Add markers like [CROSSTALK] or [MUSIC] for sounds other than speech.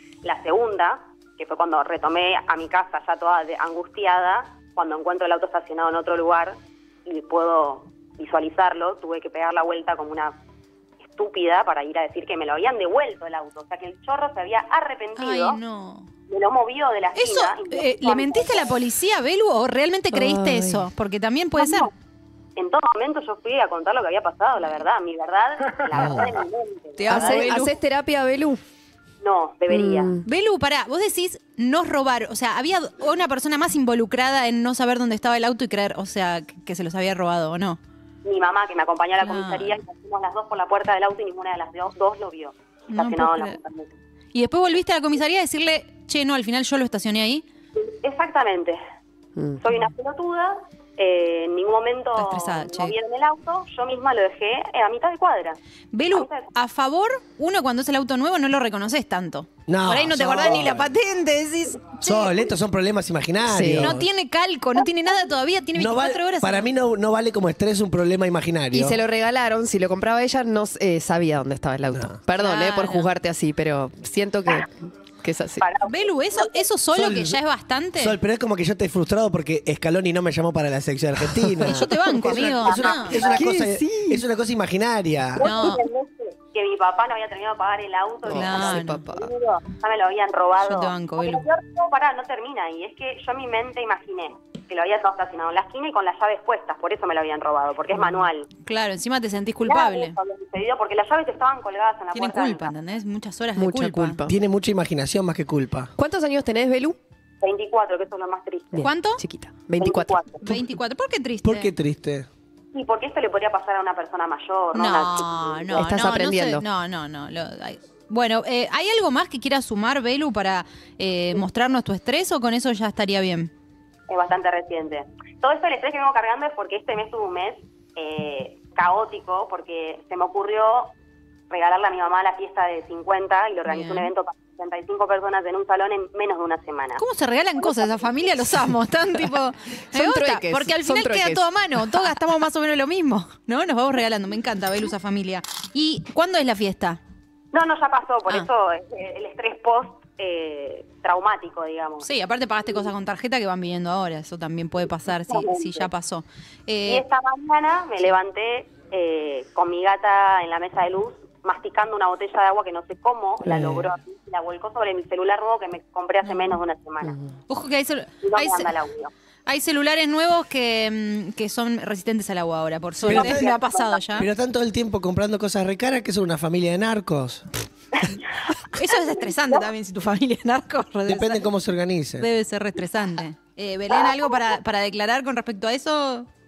La segunda, que fue cuando retomé a mi casa ya toda de- angustiada, cuando encuentro el auto estacionado en otro lugar y puedo visualizarlo, tuve que pegar la vuelta como una estúpida para ir a decir que me lo habían devuelto el auto. O sea que el chorro se había arrepentido, Ay, no. me lo movió de la Eso, eh, ¿le mentiste a la policía, Belu, o realmente creíste Ay. eso? Porque también puede ser. No, En todo momento yo fui a contar lo que había pasado, la verdad, mi verdad, la [LAUGHS] verdad de mi mente. Te La amo, verdad ¿Hace- de- Belu. ¿Haces terapia, Belu? No, debería. Mm. Belu, pará, vos decís nos robaron. O sea, había una persona más involucrada en no saber dónde estaba el auto y creer, o sea, que, que se los había robado o no. mi mamá que me acompañó a la Claro. comisaría y pusimos las dos por la puerta del auto y ninguna de las dos, dos lo vio. No Estacionado en la del. Y después volviste a la comisaría a decirle, che, no, al final yo lo estacioné ahí. Exactamente. Mm. Soy una pelotuda. Eh, en ningún momento Está estresada, che. movieron el auto. Yo misma lo dejé eh, a mitad de cuadra. Belu, a favor, uno cuando es el auto nuevo no lo reconoces tanto. No, Por ahí no te Sol. acordás ni la patente, decís, Sol, estos son problemas imaginarios. Sí. no tiene calco, no tiene nada todavía, tiene No 24 vale- horas. Para mí no, no vale como estrés un problema imaginario. Y se lo regalaron, si lo compraba ella, no eh, sabía dónde estaba el auto. No. Perdón, eh, por juzgarte así, pero siento que, que es así. Para- Belu, eso, eso solo Sol, que ya es bastante. Sol, pero es como que yo estoy frustrado porque Scaloni no me llamó para la selección argentina. [LAUGHS] Yo te banco, es una, amigo. Es una, No. es una cosa, Sí. es una cosa imaginaria. No. Que mi papá no había terminado de pagar el auto. Claro. Papá. Ya me lo habían robado. Yo te banco, peor, no, pará, no termina ahí. Es que yo en mi mente imaginé que lo había estacionado en la esquina y con las llaves puestas, por eso me lo habían robado, porque es manual. Claro, encima te sentís culpable. eso sucedido porque las llaves estaban colgadas en la Tienen puerta. mi culpa. Muchas horas Mucha de culpa. culpa. Tiene mucha imaginación más que culpa. ¿Cuántos años tenés, Belu? 24, que eso es lo más triste. Bien, ¿Cuánto? Chiquita. 24. 24. ¿Por qué triste? ¿Por qué triste? Sí, porque esto le podría pasar a una persona mayor, ¿no? No, no, Estás no, aprendiendo. No, sé, no, no. no, lo- hay- bueno, eh, ¿hay algo más que quieras sumar, Belu, para eh, mostrarnos tu estrés o con eso ya estaría bien? es bastante reciente. Todo esto el estrés que vengo cargando es porque este mes tuve un mes eh, caótico, porque se me ocurrió regalarle a mi mamá la fiesta de 50 y le organizé Bien. un evento con 65 personas en un salón en menos de una semana. ¿Cómo se regalan cosas? Esa familia los amo. Están tipo. [LAUGHS] me Son gusta, trueques, porque al final queda todo a mano. Todos gastamos más o menos lo mismo. ¿No? Nos vamos regalando. Me encanta, Belu, esa familia. ¿Y cuándo es la fiesta? No, no, ya pasó, por Ah. eso eh, el estrés post eh, traumático, digamos. Sí, aparte pagaste cosas con tarjeta que van viniendo ahora. Eso también puede pasar si, si ya pasó. Y Eh, esta mañana me levanté eh, con mi gata en la mesa de luz, masticando una botella de agua que no sé cómo la Eh. logró, la volcó sobre mi celular nuevo que me compré hace menos de una semana. ojo que hay, no hay celulares nuevos que, mm, que son resistentes al agua ahora, por suerte. Pero- [LAUGHS] me ha pasado ya. Pero están todo el tiempo comprando cosas re caras que son una familia de narcos. [LAUGHS] Eso es estresante también si tu familia es narco. Depende de cómo se organice. Debe ser estresante. Eh, Belén, ¿algo para, para declarar con respecto a eso?